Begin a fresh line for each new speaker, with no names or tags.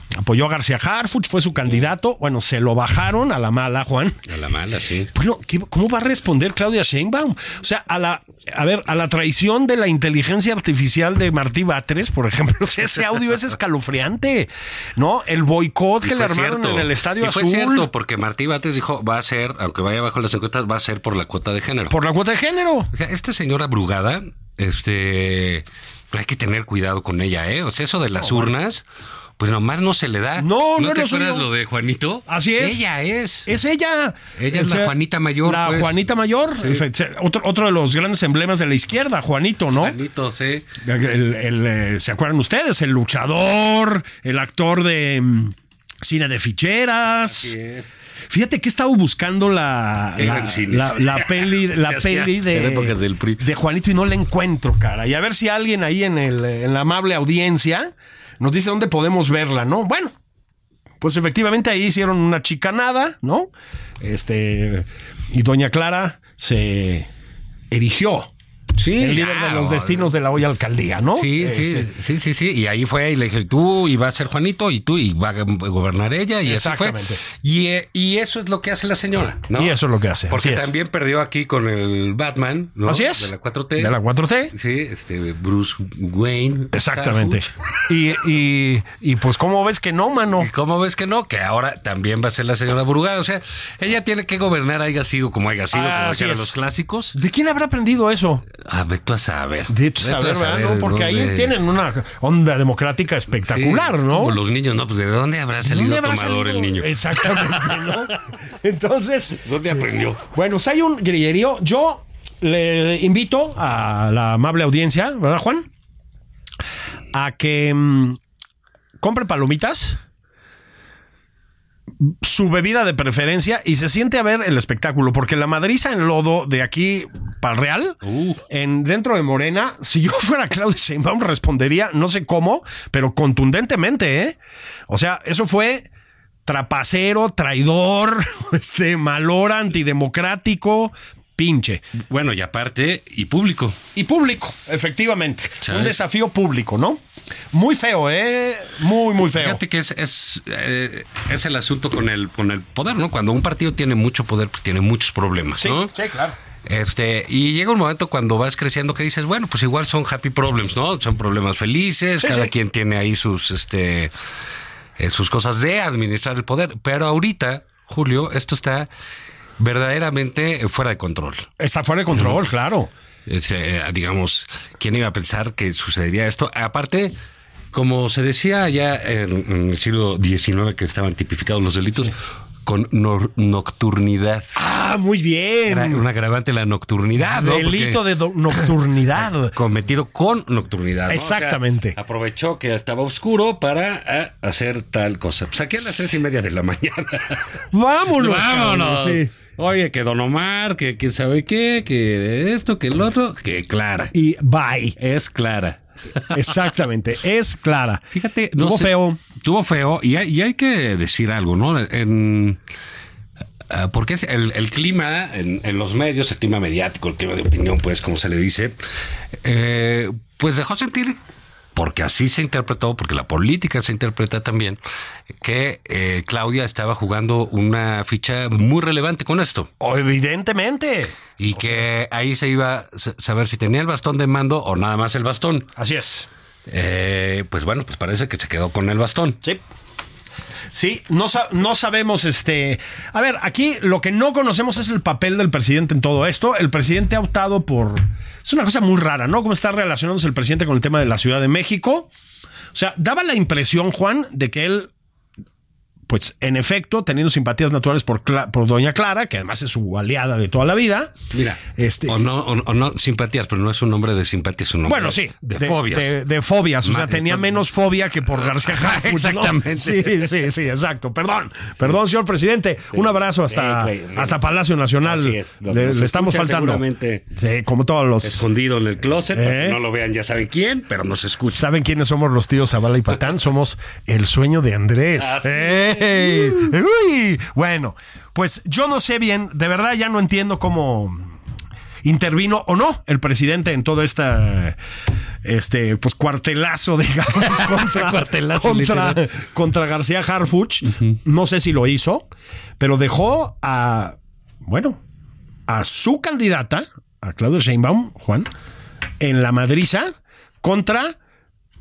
Apoyó a García Harfuch, fue su candidato. Bueno, se lo bajaron a la mala, Juan.
A la mala, sí.
Bueno, ¿qué- ¿cómo va a responder Claudia Sheinbaum? O sea, a la, a ver, a la traición de la inteligencia artificial de Martí Batres, por ejemplo, O sea, ese audio es escalofriante, ¿no? El boicot
Y
que
fue
le armaron
cierto.
en el Estadio
Y
Azul.
Fue cierto, pues. porque Martí Bates dijo, va a ser, aunque vaya bajo las encuestas, va a ser por la cuota de género.
Por la cuota de género.
O sea, Esta señora pues Brugada, este, hay que tener cuidado con ella, ¿eh? O sea, eso de las urnas, pues nomás no se le da.
No, no
te
era suyo.
acuerdas lo de Juanito?
Así es. ¿Eh?
Ella es.
Es ella.
Ella es la Juanita Mayor,
La
pues.
Juanita Mayor. Efe- Otro, otro de los grandes emblemas de la izquierda, Juanito, ¿no?
Juanito, sí.
El- el, eh, ¿Se acuerdan ustedes? El luchador, el actor de mm, cine de ficheras.
Así es.
Fíjate que he estado buscando la,
Qué
la,
gran cine.
la, la peli, la
Se hacía
peli de,
en épocas del PRI.
de Juanito y no la encuentro, cara. Y a ver si alguien ahí en, el, en la amable audiencia nos dice dónde podemos verla, ¿no? Bueno. Pues efectivamente ahí hicieron una chicanada, ¿no? Este. Y doña Clara se erigió.
Sí, Ah,
el líder de
claro.
los destinos de la hoy alcaldía, ¿no?
Sí,
Este,
sí, sí, sí, sí. Y ahí fue y le dije, tú y va a ser Juanito y tú y va a gobernar ella y así fue.
Exactamente.
Y, eh, y eso es lo que hace la señora, ¿no?
Y eso es lo que hace,
Porque
así es.
también perdió aquí con el Batman, ¿no?
Así es.
De la 4T.
De la 4T.
Sí, este, Bruce Wayne.
Exactamente.
Starfoot.
Y, y, y pues, ¿cómo ves que no, mano?
¿Y cómo ves que no? Que ahora también va a ser la señora Brugada. O sea, ella tiene que gobernar, haya sido como haya sido,
Ah,
como
así
decían
es.
los clásicos.
¿De quién habrá aprendido eso?
Ah, ve tú a saber.
De
Ve tú
tu
a
saber, ¿verdad? No, Porque ahí
dónde-
tienen una onda democrática
Sí,
espectacular,
es
¿no?
Como los niños, ¿no? Pues de dónde habrá
¿De
salido
habrá
tomador
salido? Eh,
el niño.
Exactamente, ¿no? Entonces.
¿Dónde aprendió?
Bueno, si hay un grillerío, yo le invito a la amable audiencia, ¿verdad, Juan? A que mm, compre palomitas, su bebida de preferencia y se siente a ver el espectáculo, porque la madriza en lodo de aquí para el Real,
Uh.
en, dentro de Morena, si yo fuera Claudio Sheinbaum respondería, no sé cómo, pero contundentemente, ¿eh? O sea, eso fue trapacero, traidor, este, malora, antidemocrático, pinche.
Bueno, y aparte, y público.
Y público, efectivamente.
Sí.
Un desafío público, ¿no? Muy feo, ¿eh? Muy, muy feo.
Fíjate que es, es, eh, es el asunto con el, con el poder, ¿no? Cuando un partido tiene mucho poder, pues tiene muchos problemas,
Sí,
¿no?
sí, claro.
Este, y llega un momento cuando vas creciendo que dices, bueno, pues igual son happy problems, ¿no? Son problemas felices,
Sí,
cada
sí.
quien tiene ahí sus, este, eh, sus cosas de administrar el poder. Pero ahorita, Julio, esto está verdaderamente fuera de control.
Está fuera de control, claro.
Este, eh, digamos, ¿quién iba a pensar que sucedería esto? Aparte, como se decía ya en, en el siglo XIX que estaban tipificados los delitos, con nor- nocturnidad.
Ah, muy
Era
bien. Ah,
un agravante la nocturnidad. ¿no?
Delito
Porque
de do- nocturnidad.
Cometido con nocturnidad. ¿no? O sea,
Exactamente.
aprovechó que estaba oscuro para ah, hacer tal cosa. Pues aquí a las tres y media de la mañana.
Vámonos.
Vámonos.
cabrón, sí.
Oye, que Don Omar, que quién sabe qué, que esto, que el otro, que Clara.
Y bye.
Es Clara.
Exactamente. Es clara.
Fíjate,
Tuvo
sé-
feo.
Tuvo feo. Y hay, y hay que decir algo, ¿no? En, ah, porque es el, el clima en, en los medios, el clima mediático, el clima de opinión, pues, como se le dice, eh, pues dejó sentir, porque así se interpretó, porque la política se interpreta también, que eh, Claudia estaba jugando una ficha muy relevante con esto.
Oh, evidentemente.
Y que ahí se iba a sa- saber si tenía el bastón de mando o nada más el bastón.
Así es.
Eh, pues bueno, pues parece que se quedó con el bastón.
Sí. Sí, no, sa- no sabemos este... A ver, aquí lo que no conocemos es el papel del presidente en todo esto. El presidente ha optado por... Es una cosa muy rara, ¿no? Cómo está relacionándose el presidente con el tema de la Ciudad de México. O sea, daba la impresión, Juan, de que él, pues en efecto, teniendo simpatías naturales por, Cla- por Doña Clara, que además es su aliada de toda la vida.
Mira,
este,
o no, o, no- o no simpatías, pero no es un nombre de simpatía, es un nombre
Bueno, sí.
de, fobias.
De, de fobias. O
Ma-
sea, tenía
entonces-
menos fobia que por García
Ah, Ajá,
Harfuch, ¿no?
exactamente.
Sí, sí, sí, exacto. Perdón, perdón, señor presidente. Un abrazo hasta,
Sí, claro.
hasta Palacio Nacional.
Así es. Lo que
Le,
nos
le estamos
escuchan
faltando.
seguramente.
Sí, como todos los.
Escondido en el closet, para
¿Eh?
que no lo vean, ya saben quién, pero no se escucha.
pues, ¿Saben quiénes somos los tíos Zavala y Patán? Somos el sueño de Andrés.
Así
¡Ey! ¡Uy! Bueno, pues yo no sé bien, de verdad ya no entiendo cómo intervino o no el presidente en todo esta este pues cuartelazo digamos contra
Cuartelazo,
contra,
literal.
contra García Harfuch no sé si lo hizo pero dejó a bueno a su candidata a Claudia Sheinbaum Juan en la madriza contra